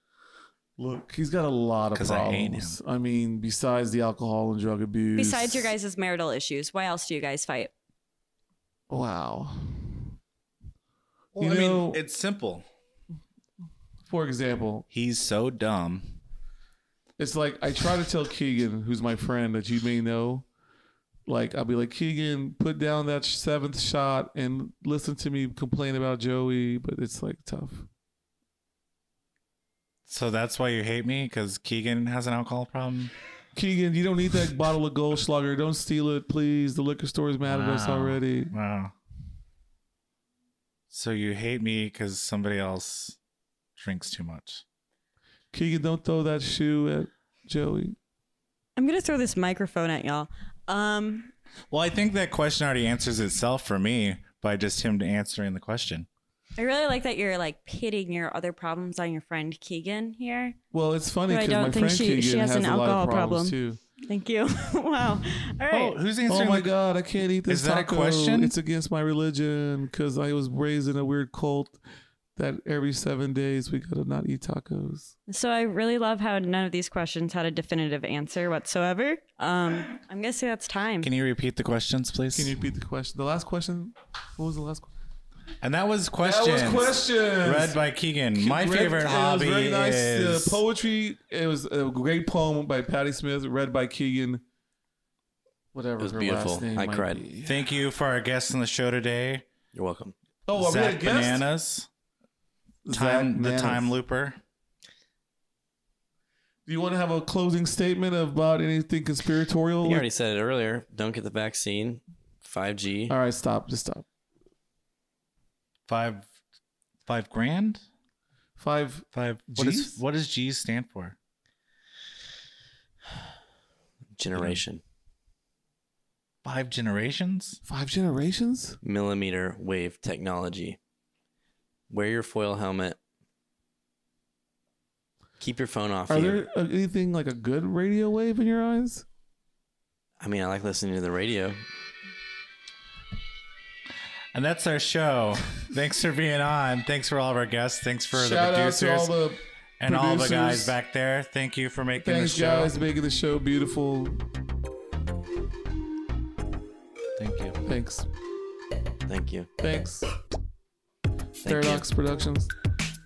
Look, he's got a lot of 'Cause problems. I I, hate mean, besides the alcohol and drug abuse. Besides your guys' marital issues, why else do you guys fight? Wow. Well, You I know- mean, it's simple. For example, He's so dumb. it's like I try to tell Keegan, who's my friend that you may know, like I'll be like, Keegan, put down that sh- seventh shot and listen to me complain about Joey, but it's like tough. So that's why you hate me? Because Keegan has an alcohol problem? Keegan, you don't need that bottle of Goldschlager. Don't steal it, please. The liquor store is mad at us Wow. already. Wow. So you hate me because somebody else drinks too much. Keegan, don't throw that shoe at Joey. I'm gonna throw this microphone at y'all. Um, Well, I think that question already answers itself for me by just him answering the question. I really like that you're like pitting your other problems on your friend Keegan here. Well, it's funny But I because don't my think friend she- Keegan she has has, an a lot alcohol of problems problem. too. Thank you. wow. All right. Oh, who's Oh answering my the god, I can't eat this. Is that a taco. question? It's against my religion because I was raised in a weird cult that every seven days we gotta not eat tacos. So I really love how none of these questions had a definitive answer whatsoever. Um, I'm gonna say that's time. Can you repeat the questions, please? Can you repeat the question? The last question. What was the last? question? and that was questions. questions. Read by Keegan. My Read- favorite it was hobby very nice, uh, is poetry. It was a great poem by Patti Smith, read by Keegan. Whatever. It was her beautiful. last name I might cried. be. Thank you for our guest on the show today, You're welcome. Oh, are we Zach a guest? Bananas, Zach time Bananas. the time looper. Do you want to have a closing statement about anything conspiratorial? You already said it earlier. Don't get the vaccine. 5G. All right, stop. Just stop. Five, five grand. Five. Five. What is G's? what does G stand for? generation. Five generations. Five generations? Millimeter wave technology. Wear your foil helmet. Keep your phone off Are you. there uh, anything like a good radio wave in your eyes? I mean, I like listening to the radio. And that's our show. Thanks for being on. Thanks for all of our guests. Thanks for Shout the out to producers all the and all the guys producers. back there. Thank you for making thanks this show. guys making the show beautiful. Thank you. Thanks. Thank you. Thanks. Thank Paradox Productions. you.